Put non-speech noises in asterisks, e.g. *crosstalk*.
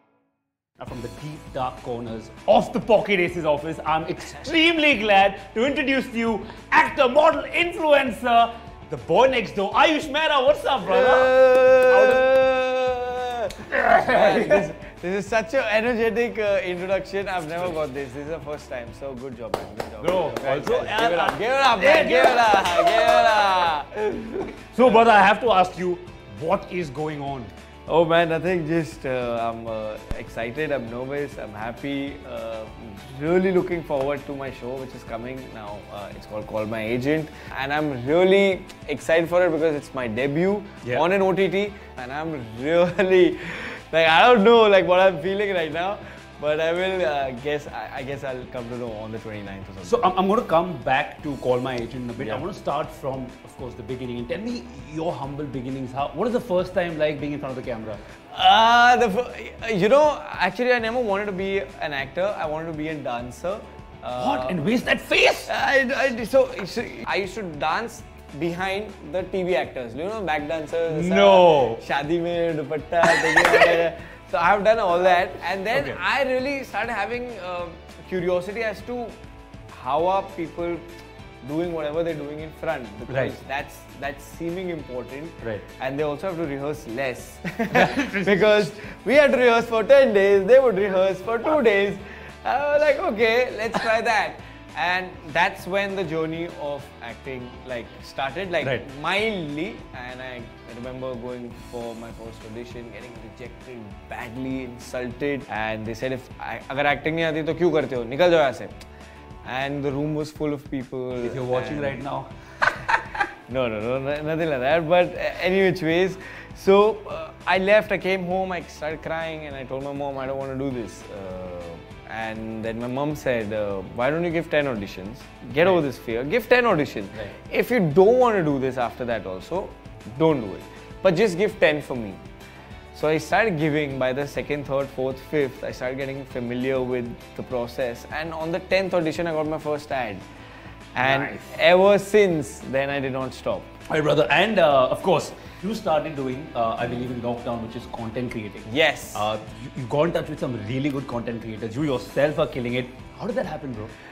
From the deep dark corners of the Pocket Aces office, I'm extremely glad to introduce to you actor, model, influencer, the boy next door, Ayush Mehra. What's up, brother? Man, this, this is such an energetic uh, introduction. I've never got this. This is the first time. So good job, man. Good job. Bro, Good job. Also, give it uh, up. Give it up, man. Give it up. Give it up. So, brother, I have to ask you, what is going on? Oh man, nothing. Just uh, I'm uh, excited. I'm nervous. I'm happy. Uh, really looking forward to my show, which is coming now. Uh, it's called Call My Agent, and I'm really excited for it because it's my debut Yeah. on an OTT, and I'm *laughs* really like I don't know like what I'm feeling right now, but I will uh, guess. I, I guess I'll come to know on the 29th or something. So I'm, I'm going to come back to call my agent in a bit. I Yeah. want to start from, of course, the beginning. And tell me your humble beginnings. How? What is the first time like being in front of the camera? Uh, the, you know, actually, I never wanted to be an actor. I wanted to be a dancer. Uh, what? And where's that face? I, I, so, so I used to dance behind the TV actors. You know, back dancers. No. Uh, Shadi mein dupatta. *laughs* so I have done all that, and then Okay. I really started having uh, curiosity as to how are people doing whatever they're doing in front. Because Right. that's that's seeming important. Right. and they also have to rehearse less. *laughs* *laughs* Because we had to rehearse for 10 days they would rehearse for 2 days. I was like okay let's try that and that's when the journey of acting like started like right. mildly. And i remember going for my first audition getting rejected badly insulted. And they said if I, agar acting nahi aati to kyun karte ho nikal jao yahan and the room was full of people if you're watching right now. *laughs* No, no no no nothing like that. But uh, any which ways. So uh, i left i came home i started crying and i told my mom i don't want to do this. Uh, and then my mom said, uh, "Why don't you give 10 auditions? Get over this fear. Give 10 auditions. Right. If you don't want to do this after that, also, don't do it. But just give 10 for me." So I started giving by the second, third, fourth, fifth. I started getting familiar with the process, and on the 10th audition, I got my first ad. And Nice. ever since then, I did not stop. Hi, brother. And uh, of course, you started doing, uh, I believe, in lockdown, which is content creating. Yes. Uh, you, you got in touch with some really good content creators. You yourself are killing it. How did that happen, bro?